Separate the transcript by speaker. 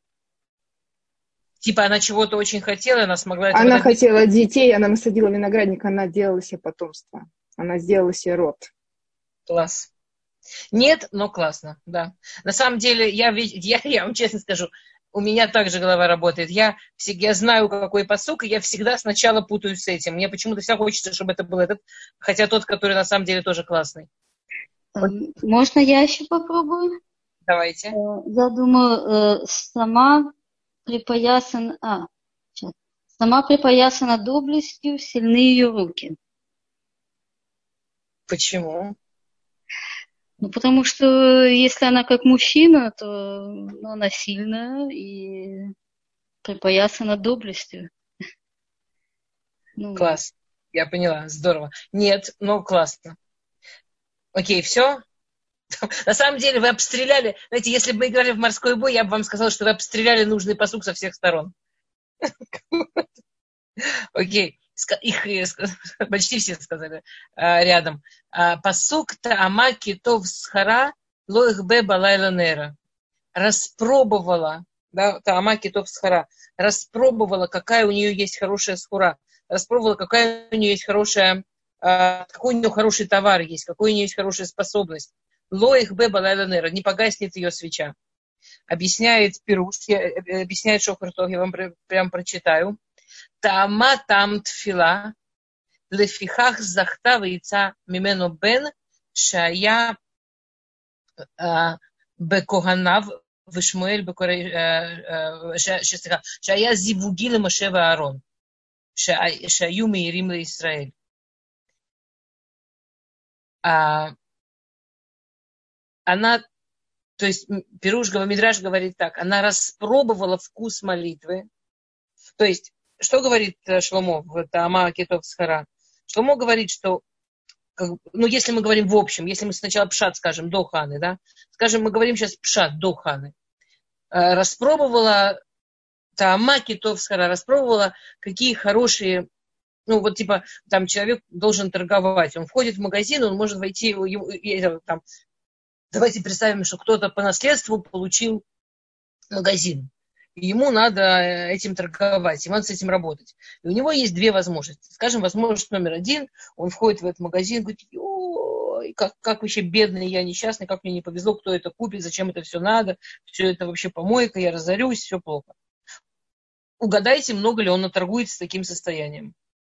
Speaker 1: Типа она чего-то очень хотела, и она смогла это
Speaker 2: Она хотела детей, она насадила виноградник, она делала себе потомство. Она сделала себе род.
Speaker 1: Класс. Нет, но классно, да. На самом деле, я, я, я вам честно скажу, у меня также голова работает. Я, всегда, я знаю, какой посук, и я всегда сначала путаюсь с этим. Мне почему-то всегда хочется, чтобы это был этот, хотя тот, который на самом деле тоже классный.
Speaker 3: Можно я еще попробую?
Speaker 1: Давайте.
Speaker 3: Э, Я думаю, э, сама припоясана, а, сейчас. сама припоясана доблестью, сильны ее руки.
Speaker 1: Почему?
Speaker 3: Ну, потому что если она как мужчина, то ну, она сильная и припоясана доблестью. Ну,
Speaker 1: Класс. Я поняла. Здорово. Нет, но классно. Окей, все? На самом деле вы обстреляли, знаете, если бы мы играли в морской бой, я бы вам сказала, что вы обстреляли нужный посук со всех сторон. Окей. Их э, почти все сказали а, рядом. А, Посук таама китов схара лоих бе балайла нера. Распробовала, да, таама китов схара, распробовала, какая у нее есть хорошая схура, распробовала, какая у нее есть хорошая а, какой у нее хороший товар есть, какой у нее есть хорошая способность. Лоих беба лайланера, не погаснет ее свеча. Объясняет Пируш, э, э, э, объясняет Шохартов, я вам прям прочитаю. Тама там тфила, лефихах захта яйца мимено бен, шая бекоганав ושמואל בקורי, סליחה, שהיה זיווגי למשה ואהרון, שהיו מהירים לישראל. Она, то есть Пируш Мидраш говорит так, она распробовала вкус молитвы. То есть, что говорит Шломо в Таама Кетов Схара? Шломо говорит, что как, ну, если мы говорим в общем, если мы сначала пшат скажем до ханы, да, скажем, мы говорим сейчас пшат до ханы, э, распробовала Таама Китовскара, распробовала, какие хорошие, ну, вот типа, там человек должен торговать, он входит в магазин, он может войти, ему, там, давайте представим, что кто-то по наследству получил магазин ему надо э, этим торговать, ему надо с этим работать. И у него есть две возможности. Скажем, возможность номер один, он входит в этот магазин, говорит, ой, как, как вообще бедный я, несчастный, как мне не повезло, кто это купит, зачем это все надо, все это вообще помойка, я разорюсь, все плохо. Угадайте, много ли он наторгует с таким состоянием.